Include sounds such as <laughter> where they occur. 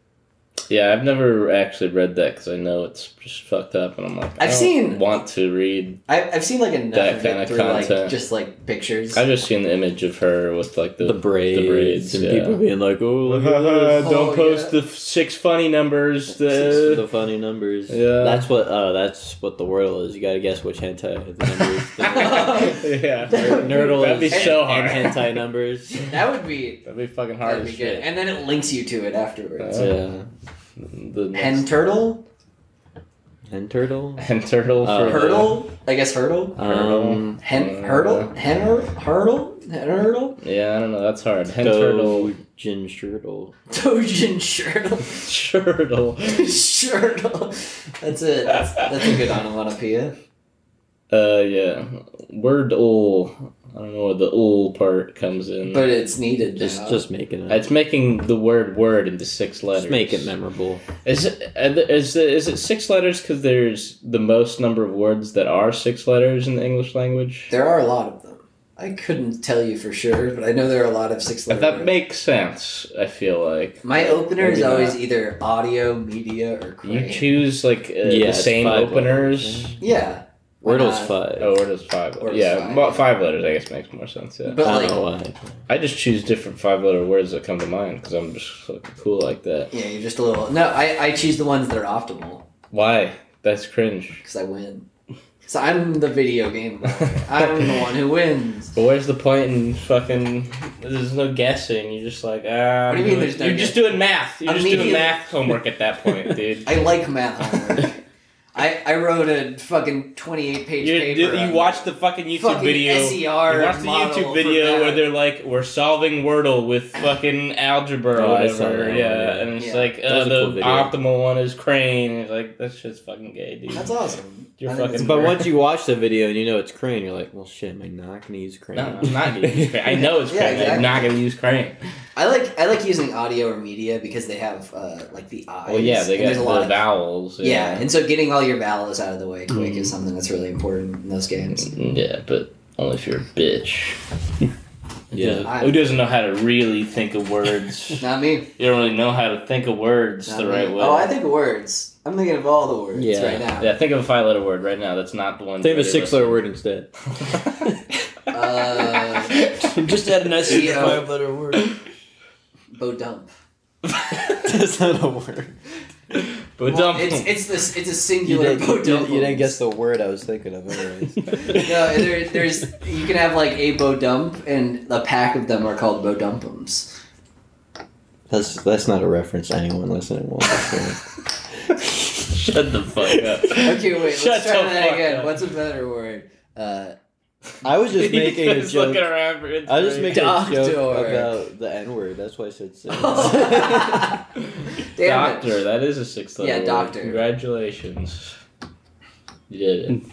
Yeah, I've never actually read that because I know it's just fucked up, and I'm like, I I've don't seen- want to read. I, I've seen like enough That of kinda it through like content. just like pictures. I've just seen the image of her with like the, the braids, braids, and yeah. people being like, "Oh, look at this." <laughs> don't Oh, post yeah. the f- six funny numbers. Six The the funny numbers. Yeah. that's what. Uh, that's what the world is. You got to guess which hentai <laughs> the numbers. <laughs> yeah, Nerdle That'd be is- so hard. and hentai <laughs> numbers. that would be That'd be fucking hard that'd be as good. shit. And then it links you to it afterwards. Uh, yeah, The Hen next- <laughs> turtle, hen turtle. and turtle Uh, for the- hurdle. I guess hurdle. Um, Hen Uh, hurdle. Hen hurdle. Hen hurdle. <laughs> Yeah, I don't know. That's hard. Hen turtle. <laughs> Dojin shirtle. Tojin shirtle. <laughs> Turtle. Shirtle. That's it. That's, that's a good onomatopoeia. Uh, yeah. Word ul. I don't know where the ul part comes in. But it's needed. Just, Now. just making it. it's making the word word into six letters. Just make it memorable. Is it, is it, is it six letters because there's the most number of words that are six letters in the English language? There are a lot of them. I couldn't tell you for sure, but I know there are a lot of six But letter that words. makes sense, I feel like. My opener is Maybe always not. either audio, media, or You crane. choose, like, Yeah, uh, the it's same five openers. letters, Yeah. Why Wordle's not? five. Oh, or does five? Or yeah, five. well, five letters, I guess, makes more sense, yeah. But I like, don't know why. I just choose different five letter words that come to mind because I'm just fucking cool like that. yeah, you're just a little. No, I, I choose the ones that are optimal Why? That's cringe. because I win. So I'm the video game guy. I'm the one who wins. <laughs> But where's the point in fucking? There's no guessing. You're just like, ah. What do you mean there's no You're just doing math. You're just doing Immediately- <laughs> math homework at that point, dude. <laughs> I like math homework. I, I wrote a fucking 28 page You, paper. did- you on watched the fucking YouTube fucking video. SER you watched the model YouTube for video where that. they're like, "We're solving Wordle <laughs> with fucking algebra, Oh, or I saw that whatever." one, yeah, yeah. and it's Yeah. like That uh, was a cool the video. optimal one is crane. It's like that shit's fucking gay, dude. That's awesome. You're I think fucking- that's But great. once you watch the video and you know it's crane, you're like, well, shit, am I not gonna use crane? no, I'm not gonna use crane. I know it's <laughs> Yeah, crane. exactly. I'm not gonna use crane. I like I like using audio or media because they have uh, like the eyes. Well, yeah, they and got there's the a lot of- vowels. yeah. and so getting all your vowels out of the way quick Mm. is something that's really important in those <laughs> games. Mm, Yeah, but only if you're a bitch. <laughs> Yeah. I- Who doesn't know how to really think of <laughs> words? Not me. you don't really know how to think of words Not the me. right way. Oh, I think of words. I'm thinking of all the words Yeah. right now. Yeah, think of a five letter word right now. That's not the one. Think of a that six letter word instead. <laughs> <laughs> you're Uh, Just add an S to the Yeah. five letter word. Bo dump. That's not a word. <laughs> but Well, dump. <laughs> It's it's this it's <laughs> a You singular didn't, Bo you, dump. you didn't guess the word I was thinking of, anyways. No, there, there's you can have like a Bo dump and a pack of them are called Bo dumpums. <laughs> that's that's not a reference anyone listening will understand. Shut the fuck <laughs> up. Okay, wait. Let's Shut try the that fuck again. up. What's a better word? Uh, <laughs> I was <laughs> just He's making a just looking joke. around for inspiration. I was just making Doctor. a joke about the N word. That's why I <laughs> said six. Damn doctor. It. That is a six letter. Yeah, word. doctor. Congratulations. You did it.